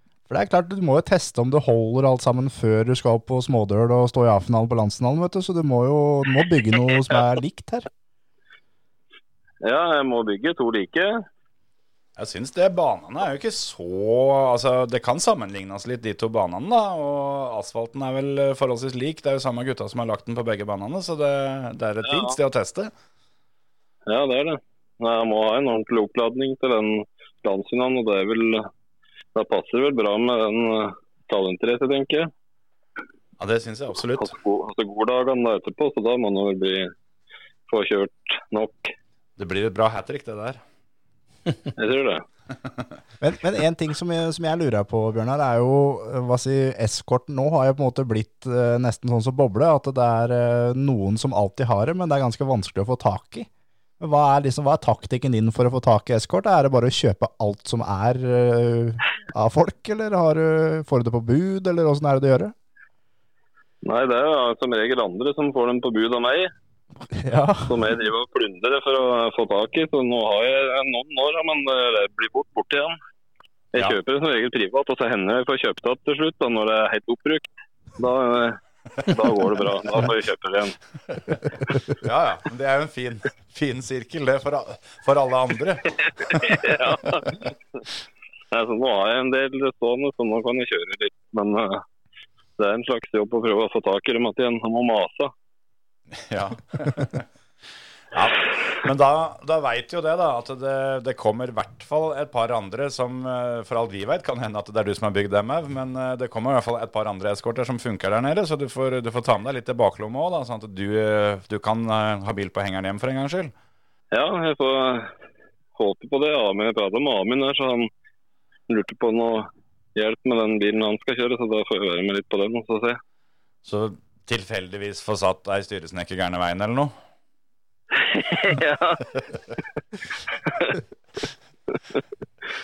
For det er klart, du må jo teste om det holder alt sammen før du skal opp på smådøl og stå i A-finalen på landsfinalen, vet du. Så du må jo du må bygge noe som er likt her. Ja, jeg må bygge to like. Jeg syns det. Banene er jo ikke så Altså, det kan sammenlignes litt, de to banene, da. Og asfalten er vel eh, forholdsvis lik. Det er jo samme gutta som har lagt den på begge banene, så det, det er et fint sted å teste. Ja, det er det. Nei, jeg må ha en ordentlig oppladning til den landsfinalen, og det er vel Da passer det vel bra med den eh, talentrace, tenker jeg. Ja, det syns jeg absolutt. Og så go- og så går dagene da etterpå, så da må man vel bli få kjørt nok. Det blir et bra hat trick, det der. Jeg tror det. Men, men en ting som jeg, som jeg lurer på, Bjørnar, er jo eh, hva si, eskorten nå har jo på en måte blitt eh, nesten sånn som boble. At det er eh, noen som alltid har det, men det er ganske vanskelig å få tak i. Men Hva er, liksom, hva er taktikken din for å få tak i eskort? Er det bare å kjøpe alt som er eh, av folk, eller har du, får du det på bud, eller åssen er det du gjør det? Nei, det er jo som regel andre som får dem på bud av meg. Ja. Som jeg driver og plundrer for å få tak i. Så nå har jeg noen år, men eh, det blir fort borte igjen. Jeg Ja. kjøper det som regel privat, og så hender det jeg får kjøpt det til slutt da, når det er helt oppbrukt. Da, eh, da går det bra. Da får jeg kjøpe det igjen. Ja, ja. Men det er jo en fin, fin sirkel, det, for, al- for alle andre. Ja. Nei, så nå har jeg en del stående, så nå kan jeg kjøre litt. Men eh, det er en slags jobb å prøve å få tak i dem igjen. Han må mase. Ja. ja. Men da, da veit jo det, da, at det, det kommer i hvert fall et par andre som eh, For alt vi veit, kan hende at det er du som har bygd dem òg, men eh, det kommer i hvert fall et par andre eskorter som funker der nede, så du får, du får ta med deg litt i baklomma òg, sånn at du, eh, du kan eh, ha bil på hengeren hjem for en gangs skyld. Ja, jeg får håpe på det. Amund, jeg pratet med Amund her, så han lurte på noe hjelp med den bilen han skal kjøre, så da får jeg være med litt på den. og Så se. Så tilfeldigvis få satt ei styresnekker gærne veien eller noe. ja.